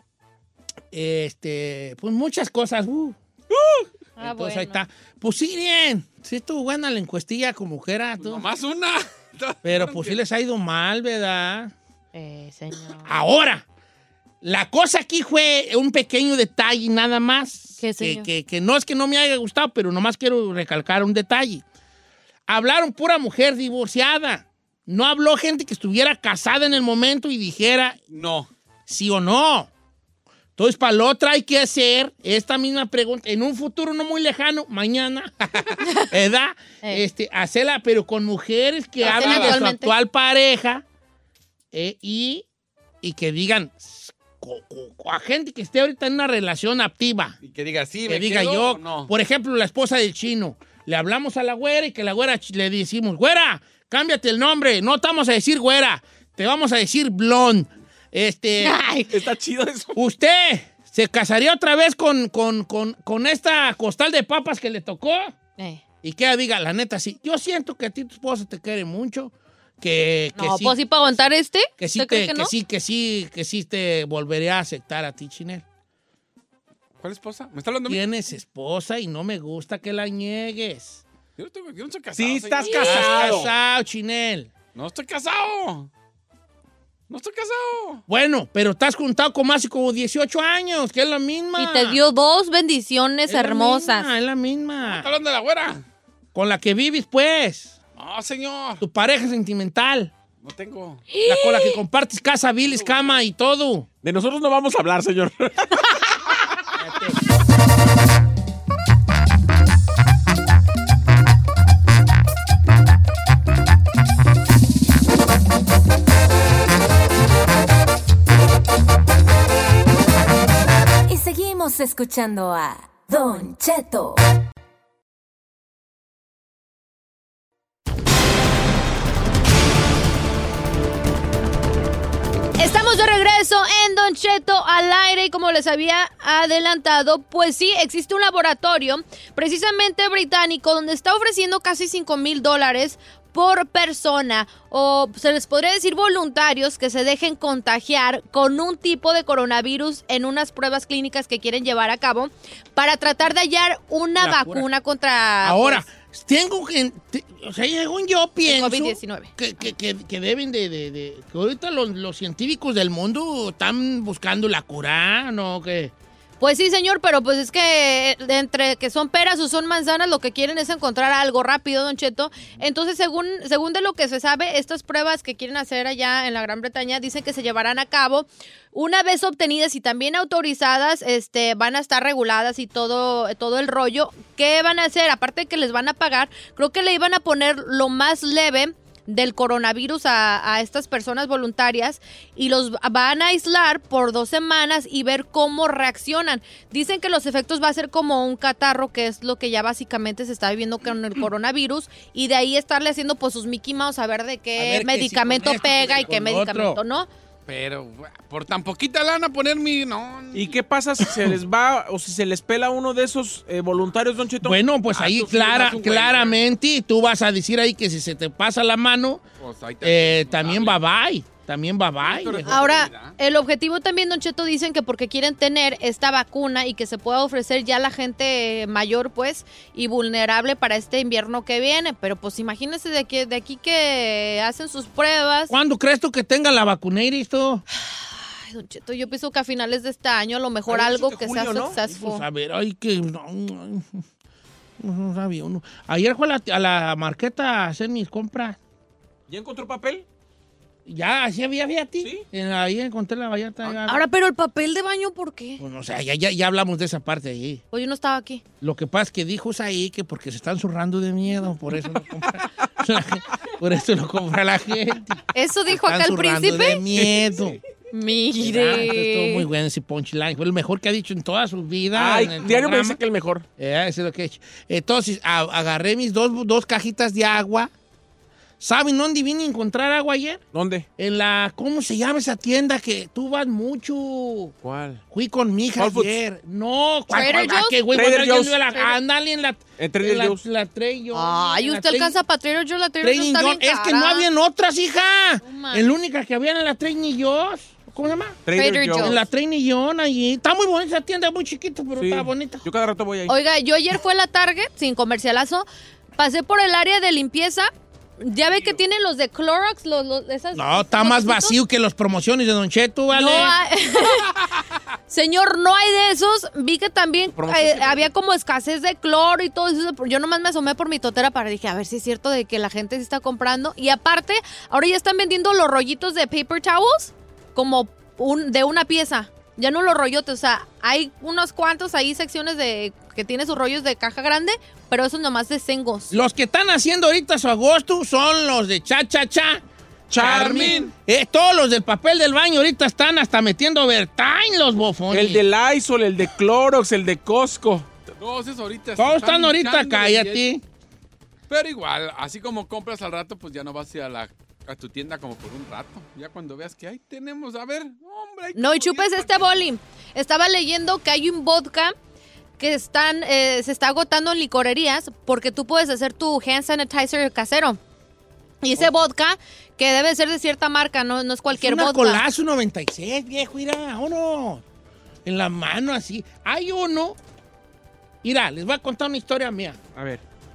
este, pues muchas cosas. uh. Ah, Entonces ahí está. Pues sí, bien. Sí, estuvo buena la encuestilla como que era. tú. Más una. Pero pues sí les ha ido mal, ¿verdad? Eh, señor. Ah, Ahora, la cosa aquí fue un pequeño detalle nada más. que, señor? que- que no es que no me haya gustado, pero nomás quiero recalcar un detalle. Hablaron pura mujer divorciada. No habló gente que estuviera casada en el momento y dijera No. sí o no. Entonces, para la otra hay que hacer esta misma pregunta en un futuro no muy lejano, mañana, ¿verdad? Este, hacerla, pero con mujeres que Hacerla hablan de su actualmente. actual pareja eh, y, y que digan co- co- co- a gente que esté ahorita en una relación activa. Y que diga sí, que me diga quedo yo, o no. por ejemplo, la esposa del chino. Le hablamos a la güera y que la güera ch- le decimos, güera, cámbiate el nombre. No te vamos a decir güera, te vamos a decir blond. Este, Está chido eso. ¿Usted se casaría otra vez con, con, con- con esta costal de papas que le tocó? Eh, Y que ella diga, la neta, sí. Yo siento que a ti tu esposa te quiere mucho. Que, que No, sí, pues sí, para aguantar este. que sí, ¿Usted cree te- que que no? sí, que sí, que sí te volvería a aceptar a ti, Chinel. ¿Cuál esposa? ¿Me está hablando a mí? Tienes esposa y no me gusta que la niegues. Yo no, tengo- yo no estoy casado. Ah, Sí, señor. estás casado. casado, Chinel. No estoy casado. No estoy casado. Bueno, pero estás juntado con más y como 18 años, que es la misma. Y te dio dos bendiciones la hermosas. misma, es la misma. Está hablando de la güera. Con la que vives, pues. No, señor. Tu pareja sentimental. No tengo. La con la que compartes casa, bilis, cama y todo. De nosotros no vamos a hablar, señor. escuchando a Don Cheto. Estamos de regreso en Don Cheto al aire y como les había adelantado, pues sí, existe un laboratorio precisamente británico donde está ofreciendo casi 5 mil dólares por persona o se les podría decir voluntarios que se dejen contagiar con un tipo de coronavirus en unas pruebas clínicas que quieren llevar a cabo para tratar de hallar una La cura. vacuna contra... Ahora, pues, tengo gente, o sea, según yo pienso COVID-19. que, que- que- que deben de, de- de- que ahorita los, los científicos del mundo están buscando la cura, ¿no? Que, Pues sí, señor, pero pues es que eh, entre que son peras o son manzanas, lo que quieren es encontrar algo rápido, Don Cheto. Entonces, según, según de lo que se sabe, estas pruebas que quieren hacer allá en la Gran Bretaña dicen que se llevarán a cabo una vez obtenidas y también autorizadas, este, van a estar reguladas y todo, todo el rollo. ¿Qué van a hacer? Aparte de que les van a pagar, creo que le iban a poner lo más leve del coronavirus a, a estas personas voluntarias y los van a aislar por dos semanas y ver cómo reaccionan. Dicen que los efectos va a ser como un catarro, que es lo que ya básicamente se está viviendo con el coronavirus, y de ahí estarle haciendo pues sus Mickey Mouse a ver de A qué ver que medicamento si con esto, pega que y qué con otro. medicamento no. Pero por tan poquita lana poner mi... No, ¿Y qué pasa si se les va o si se les pela uno de esos eh, voluntarios, Don Cheto? Bueno, pues ah, ahí clara, claramente tú vas a decir ahí que si se te pasa la mano, pues ahí Ah, te- eh, también bye bye, también bye bye. Ahora, el objetivo también, Don Cheto, dicen que porque quieren tener esta vacuna y que se pueda ofrecer ya a la gente mayor, pues, y vulnerable para este invierno que viene. Pero pues imagínense de, que, de aquí que hacen sus pruebas. ¿Cuándo crees tú que tenga la vacuna esto? Ay, Don Cheto, yo pienso que a finales de este año, a lo mejor Habían algo dicho que, que sea junio, ¿no? successful. Pues a ver, ay, que no, no, no sabía uno. Ayer fue a la, a la marqueta a hacer mis compras. ¿Ya encontró papel? Ya, así había, fíjate. En- ahí encontré la vallarta. ya- Ahora, pero el papel de baño, ¿por qué? Bueno, o sea, ya, ya, ya hablamos de esa parte ahí. Pues yo no estaba aquí. Lo que pasa es que dijo ahí que porque se están zurrando de miedo, por eso no compra, por eso no compra la gente. ¿Eso dijo Están acá el zurrando príncipe? de miedo. Ah, Estuvo muy Mire. bueno ese punchline. Fue el mejor que ha dicho en toda su vida. Ay, en el diario me programa. dice que el mejor. Eh, eso es lo que he hecho. Entonces, a- agarré mis dos, dos cajitas de agua. ¿Saben dónde vine a encontrar agua ayer? ¿Dónde? En la, ¿cómo se llama esa tienda que tú vas mucho? ¿Cuál? Fui con mi hija Whole Foods. ayer. No, ¿cuál- ¿Trader cuál- ah, Joe's? qué güey, Trader cuando alguien Joe's. iba a la- ándale en la... En Trader en la- Joe's. La Trader Joe's, Ay, en la usted Trader- alcanza para Trader Joe's, la Trader Joe's Trader está Joe's. bien Es que no cara. habían otras, hija. manches. el única que había en la Trader Joe's. ¿Cómo se llama? Trader Trader Joe's. Joe's. En la Trader Joe's allí. Está muy bonita esa tienda, muy chiquita, pero Sí. está bonita. Yo cada rato voy ahí. Oiga, yo ayer fue a la Target, sin comercialazo, pasé por el área de limpieza. Ya ve que tienen los de Clorox, los, los- esas... No, está más botitos. vacío que las promociones de Don Cheto, ¿vale? No hay- Señor, no hay de esos. Vi que también Promoción eh, secreta. había como escasez de cloro y todo eso. Yo nomás me asomé por mi totera para dije, a ver si es cierto de que la gente se está comprando. Y aparte, ahora ya están vendiendo los rollitos de paper towels como un, de una pieza. Ya no los rollotes, o sea, hay unos cuantos ahí secciones de que tiene sus rollos de caja grande, pero esos nomás de sengos. Los que están haciendo ahorita su agosto son los de Cha Cha Cha. Charmin. Eh, todos los del papel del baño ahorita están hasta metiendo overtime los bofones. El de Lysol, el de Clorox, el de Costco. Todos esos ahorita. Todos están ahorita, hinchando de cállate. billetes. Pero igual, así como compras al rato, pues ya no vas a ir a, la, a tu tienda como por un rato. Ya cuando veas que ahí tenemos, a ver, hombre. hay No, y chupes este boli. Estaba leyendo que hay un vodka que están, eh, se está agotando en licorerías porque tú puedes hacer tu hand sanitizer casero. Y ese vodka, que debe ser de cierta marca, no, no es cualquier Una vodka. colazo 96, viejo, mira, uno. En la mano así. Hay uno. Mira, les voy a contar una historia mía. A ver.